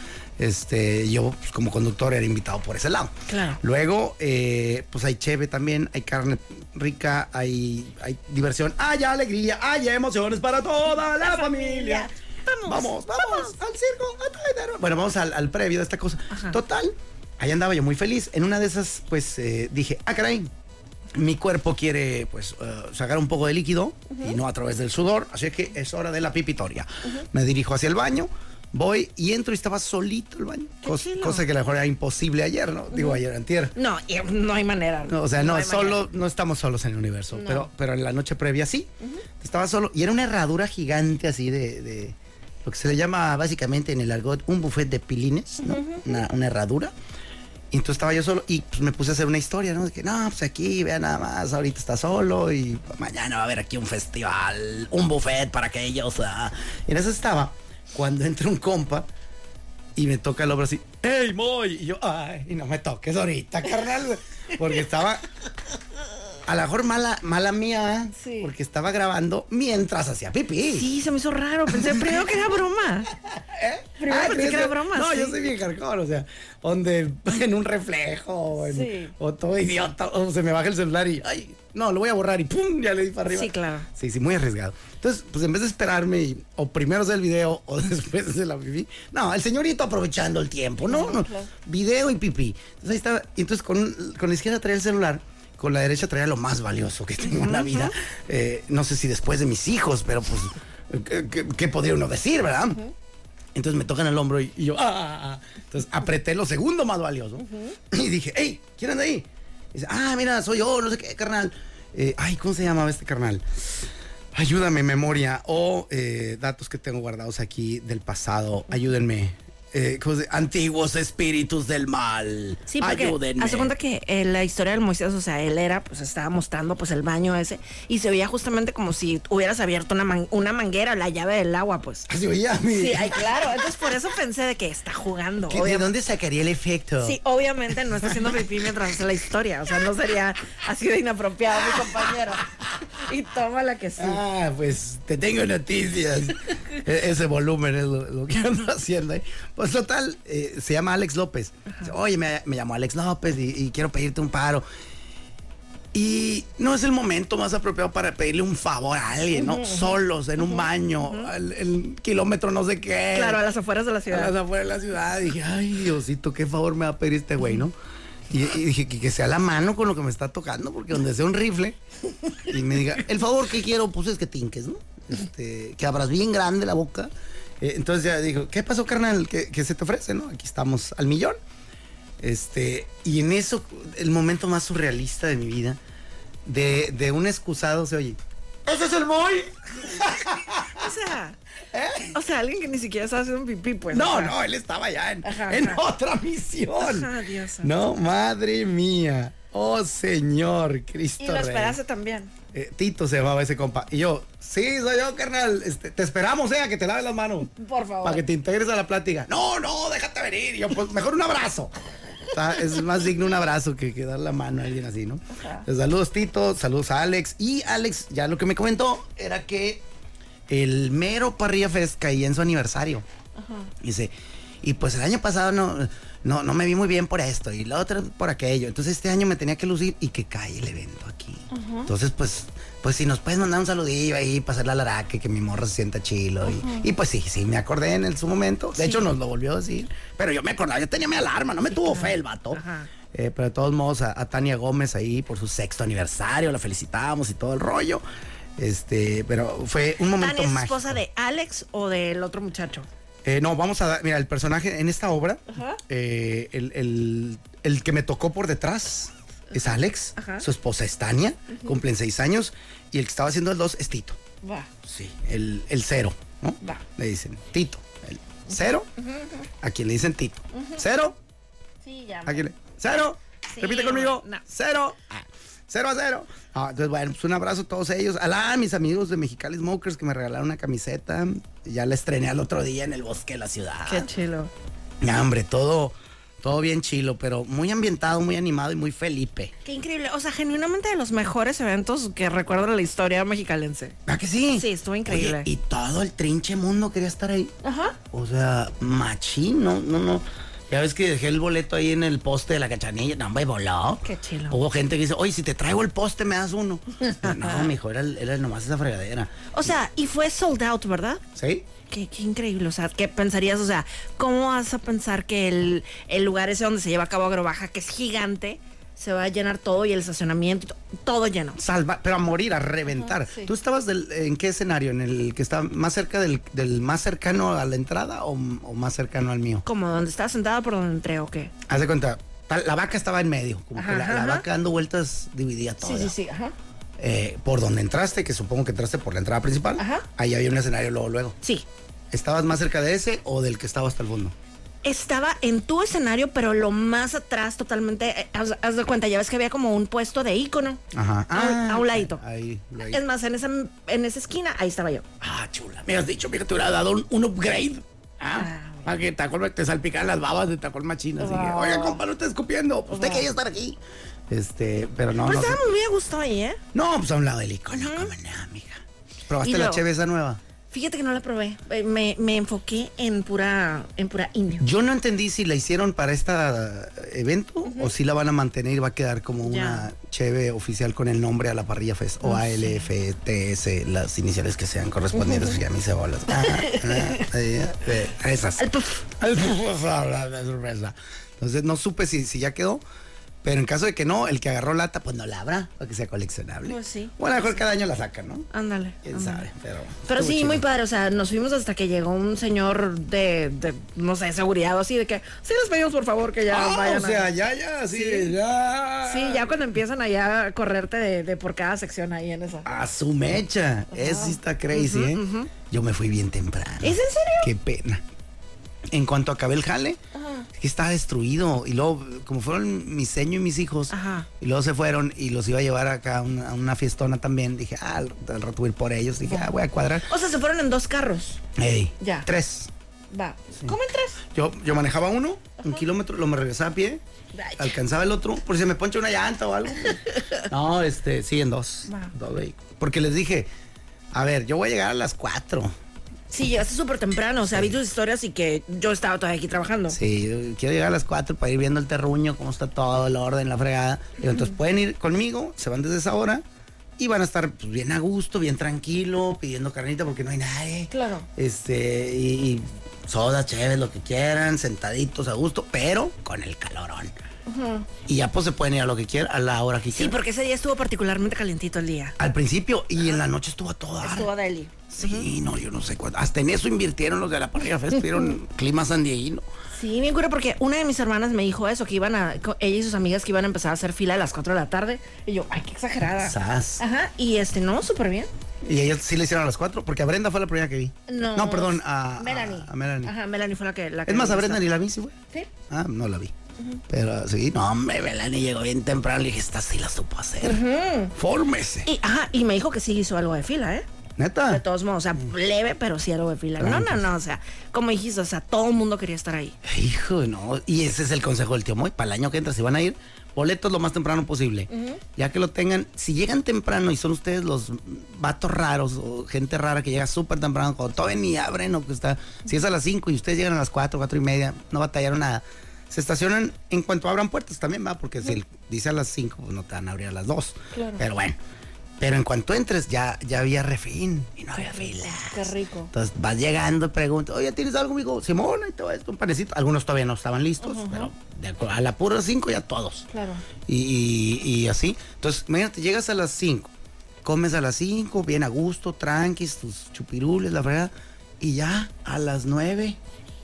Este, yo pues, como conductor era invitado por ese lado. Claro. Luego, eh, pues hay cheve también, hay carne rica, hay, hay diversión, hay alegría, hay emociones para toda la, familia. Vamos, vamos, vamos, al circo. a Taidero. Bueno, vamos al, al previo de esta cosa. Ajá. Total, ahí andaba yo muy feliz. En una de esas, pues eh, dije, ah, caray, mi cuerpo quiere pues eh, sacar un poco de líquido y no a través del sudor, así que es hora de la pipitoria. Me dirijo hacia el baño, voy y entro y estaba solito el baño, Qué cos- chilo. cosa que a lo mejor era imposible ayer, ¿no? Digo ayer antier. No, eh, no hay manera. No, o sea, no, hay solo, manera. no estamos solos en el universo, No. pero, pero en la noche previa sí. Estaba solo y era una herradura gigante así de, de lo que se le llama básicamente en el argot un buffet de pilines, ¿no? una, una herradura. Y entonces estaba yo solo y pues, me puse a hacer una historia, ¿no? De que no, pues aquí, vea nada más, ahorita está solo y mañana va a haber aquí un festival, un buffet para aquellos. ah. Y en eso estaba cuando entra un compa y me toca el hombro así, ¡Ey, Moy! Y yo, ¡ay! Y no me toques ahorita, carnal. Porque estaba. A lo mejor mala, mala mía, ¿eh? Sí. porque estaba grabando mientras hacía pipí. Sí, se me hizo raro. Pensé primero que era broma. Primero Ah, pensé yo que era soy- broma. No, sí. yo soy bien hardcore, o sea, donde en un reflejo, en- Sí. o todo idiota, o se me baja el celular y, ay, no, lo voy a borrar y pum, ya le di para arriba. Sí, claro. Sí, sí, muy arriesgado. Entonces, pues en vez de esperarme y- o primero hacer el video o después hacer la pipí, no, el señorito aprovechando el tiempo, no, no, video y pipí. Entonces ahí estaba, y entonces con, con la izquierda traía el celular. Con la derecha traía lo más valioso que tengo en la vida. Eh, no sé si después de mis hijos, pero pues, ¿qué, qué- qué podría uno decir, verdad? Entonces me tocan el hombro y, y yo, ah, ah, ah. Entonces apreté lo segundo más valioso. Y dije, hey, ¿quién anda ahí? Y dice, ah, mira, soy yo, no sé qué, carnal. Eh, ay, ¿cómo se llamaba este carnal? Ayúdame, memoria. O eh, datos que tengo guardados aquí del pasado. Ayúdenme. Eh, ¿cómo se- Antiguos espíritus del mal. Sí, porque Ayúdenme. hace cuenta que eh, la historia del Moisés, o sea, él era, pues estaba mostrando pues el baño ese y se veía justamente como si hubieras abierto una, man- una manguera, la llave del agua, pues. Así oía mi- Sí, ay, claro. Entonces por eso pensé de que está jugando. ¿Qué- ¿De obviamente. dónde sacaría el efecto? Sí, obviamente no está haciendo pipí mientras hace la historia. O sea, no sería así de inapropiado, mi compañero. Y toma la que sí. Ah, pues te tengo noticias. E- Ese volumen es lo, lo que ando haciendo. ahí. Pues total, eh, se llama Alex López. Dice, Oye, me, me llamó Alex López y, y quiero pedirte un paro. Y no es el momento más apropiado para pedirle un favor a alguien, ¿no? Solos, en un baño, al- el kilómetro no sé qué. Claro, a las afueras de la eh. A ciudad. las afueras de la ciudad. Dije, ay, Diosito, qué favor me va a pedir este güey, ¿no? Y, y dije, que, que sea la mano con lo que me está tocando, porque donde sea un rifle. Y me diga, el favor que quiero, pues es que tinques, ¿no? Este, que abras bien grande la boca. Eh, entonces ya dijo, ¿qué pasó, carnal? ¿Qué, qué se te ofrece, no? Aquí estamos al millón. Este, y en eso, el momento más surrealista de mi vida, de, de un excusado se oye. ¡Ese es el Moy! O sea, o sea, alguien que ni siquiera estaba haciendo pipí, pues. o ¿Eh? No, sea. no, él estaba ya en, Ajá, en ajá. otra misión. Ajá, Dios santo. no, madre mía. Oh, señor Cristo. Y lo Rey. esperaste también. Eh, Tito se llamaba ese compa. Y yo, sí, soy yo, carnal. Este, te esperamos, eh, a que te laves las manos. Por favor. Para que te integres a la plática. No, no, déjate venir. Y yo, pues mejor un abrazo. O sea, es más digno un abrazo que, que dar la mano a alguien así, ¿no? Pues, Saludos, Tito. Saludos a Alex. Y Alex, ya lo que me comentó era que el mero Parrilla Fest caía en su aniversario. Dice, Y pues el año pasado no, no, no me vi muy bien por esto y la otra por aquello. Entonces este año me tenía que lucir y que cae el evento aquí. Entonces, pues, pues si nos puedes mandar un saludillo ahí, pasar la laraque, que mi morra se sienta chilo. y- Y, pues sí, sí, me acordé en el- su momento. De hecho, nos lo volvió a decir. Pero yo me acordaba, yo tenía mi alarma, no me tuvo fe el vato. Ajá. Eh, pero de todos modos, a, a Tania Gómez ahí por su sexto aniversario, la felicitamos y todo el rollo. Este, pero fue un momento ¿Tania es mágico. esposa de Alex o del otro muchacho? Eh, no, vamos a dar. Mira, el personaje en esta obra, Ajá. eh, el, el- el que me tocó por detrás es Alex, Ajá. su esposa es Tania, cumplen seis años, y el que estaba haciendo el dos es Tito. Va. Sí. El, el cero, ¿no? Va. Le dicen Tito. El cero, a quien le dicen Tito. Cero, Sí, ya. Aquí le- ¡Cero! Sí, Repite conmigo. no. ¡Cero! Ah, ¡Cero a cero! Ah, entonces, bueno, pues un abrazo a todos ellos. Alá, mis amigos de Mexicali Smokers que me regalaron una camiseta. Ya la estrené al otro día en el bosque de la ciudad. Qué chilo. Ya, hombre, todo, todo bien chilo, pero muy ambientado, muy animado y muy Felipe. Qué increíble. O sea, genuinamente de los mejores eventos que recuerdo en la historia mexicalense. ¿A que sí? Sí, estuvo increíble. Oye, y todo el trinche mundo quería estar ahí. Ajá. O sea, machín, no, no, no. Ya ves que dejé el boleto ahí en el poste de la cachanilla. No, hombre, voló. Qué chilo. Hubo gente que dice, oye, si te traigo el poste, me das uno. no, mijo, era, el- era nomás esa fregadera. O sea, y fue sold out, ¿verdad? ¿Sí? Qué, qué increíble, o sea, ¿qué pensarías? O sea, ¿cómo vas a pensar que el, el lugar ese donde se lleva a cabo Agrobaja, que es gigante, se va a llenar todo y el estacionamiento, y to- todo lleno? Salva, pero a morir, a reventar. ¿Tú estabas del- en qué escenario? ¿En el que está más cerca del, del más cercano a la entrada o, o más cercano al mío? Como donde estaba sentada por donde entré o qué. Haz de cuenta, tal- la vaca estaba en medio, como Ajá, que la, ajá, la ajá. vaca dando vueltas dividía todo. Eh, sí, ajá. por donde entraste, que supongo que entraste por la entrada principal, Ajá. ahí había un escenario luego, luego. Sí. ¿Estabas más cerca de ese o del que estaba hasta el fondo? Estaba en tu escenario, pero lo más atrás totalmente, eh, haz, haz de cuenta, ya ves que había como un puesto de ícono. Ajá. A un- a un ladito. Ahí, Ah, ahí. Es más, en esa, en esa esquina, ahí estaba yo. Ah, chula. Me has dicho, mira, te hubiera dado un, un upgrade. Ah, para que Tacol te salpicaran las babas de Tacol Machina. Así que, oiga, compa, no está escupiendo. Pues usted quería estar aquí. Este, pero no. pero no, sé. estábamos muy a gusto ahí, ¿eh? No, pues a un lado del icono, como nada, amiga. ¿Probaste Y la luego- cheve esa nueva? Fíjate que no la probé. Eh, Me, me enfoqué en pura, en pura indio. Yo no entendí si la hicieron para este evento o si la van a mantener y va a quedar como una cheve oficial con el nombre a la parrilla fest o ALFTS, las iniciales que sean correspondientes ya mis cebolas. Ah, ah, eh, eh, Esas. Al puff. Al puf, habla de sorpresa. Entonces no supe si, si ya quedó. Pero en caso de que no, el que agarró lata, pues no la habrá, para que sea coleccionable. Pues sí. O a lo mejor cada año la sacan, ¿no? Ándale. Quién ándale. sabe, pero. Pero estuvo sí, chido. muy padre. O sea, nos fuimos hasta que llegó un señor de, de, no sé, seguridad o así, de que, sí, les pedimos por favor que ya Ah, vayan. o a-". sea, ya, ya, sí, ya. Sí, ya cuando empiezan allá a correrte de, de por cada sección ahí en esa. A su mecha. Esa sí está crazy, ¿eh? Yo me fui bien temprano. ¿Es en serio? Ah. Qué pena. En cuanto acabé el jale, es que estaba destruido. Y luego, como fueron mi seño y mis hijos, Ajá. y luego se fueron y los iba a llevar acá a una, a una fiestona también. Dije, ah, al, al rato voy a ir por ellos. Dije, ah, voy a cuadrar. O sea, se fueron en dos carros. Ey, Ya. Tres. Va. ¿Cómo en tres? Yo, yo manejaba uno, un kilómetro, lo me regresaba a pie. Vaya. Alcanzaba el otro, por si me poncha una llanta o algo. No, este, sí, en dos. Va. Dos vehículos. Porque les dije, a ver, yo voy a llegar a las cuatro. Sí, llegaste súper temprano. O sea, vi tus historias y que yo estaba todavía aquí trabajando. Sí, yo quiero llegar a las cuatro para ir viendo el terruño, cómo está todo, el orden, la fregada. Digo, entonces pueden ir conmigo, se van desde esa hora y van a estar pues, bien a gusto, bien tranquilo, pidiendo carnita porque no hay nadie. Claro. Este, y, y sodas, chéves, lo que quieran, sentaditos a gusto, pero con el calorón. Y ya pues se pueden ir a lo que quieran, a la hora que Sí, quieran. porque ese día estuvo particularmente calientito el día. Al principio y en la noche estuvo a toda. Estuvo Deli. Sí, no, yo no sé cuánto. Hasta en eso invirtieron los de la parrilla Fest, tuvieron clima sandieguino. Sí, bien cura porque una de mis hermanas me dijo eso, que iban a, co- ella y sus amigas que iban a empezar a hacer fila a las 4 de la tarde. Y yo, ay, qué exagerada. Sas. Ajá, y este, no, súper bien. Y ellos sí le hicieron a las cuatro, porque a Brenda fue la primera que vi. No, perdón, a Melanie. A, a Melanie. Ajá, Melanie fue la que... La que Es más, a me Brenda gustó. ni la vi, sí, güey. Sí. Ah, no la vi. Pero sí, no, hombre, Melanie llegó bien temprano. Le dije, esta sí la supo hacer. Fórmese. Y, ajá, y me dijo que sí hizo algo de fila, ¿eh? De Neta. todos modos, o sea, leve, pero sí algo de fila. No, no, no, o sea, como dijiste, o sea, todo el mundo quería estar ahí. Hijo, no. Y ese es el consejo del tío Moy. Para el año que entra, si van a ir, boletos lo más temprano posible. Ya que lo tengan, si llegan temprano y son ustedes los vatos raros o gente rara que llega súper temprano, cuando todavía ni abren o que está, si es a las 5 y ustedes llegan a las 4, 4 y media, no batallaron nada. Se estacionan en cuanto abran puertas también, va, porque si dice a las 5, pues no te van a abrir a las 2. Pero bueno. Pero en cuanto entres, ya, ya había refín y no había fila. Qué rico. Entonces vas llegando, preguntas, oye, ¿tienes algo, amigo? Simón, ahí te va esto, un panecito. Algunos todavía no estaban listos, pero de acu- a la pura 5 ya todos. Claro. Y, y- y así. Entonces, imagínate, llegas a las 5, comes a las 5, bien a gusto, tranquis, tus chupirules, la verdad. Y ya a las 9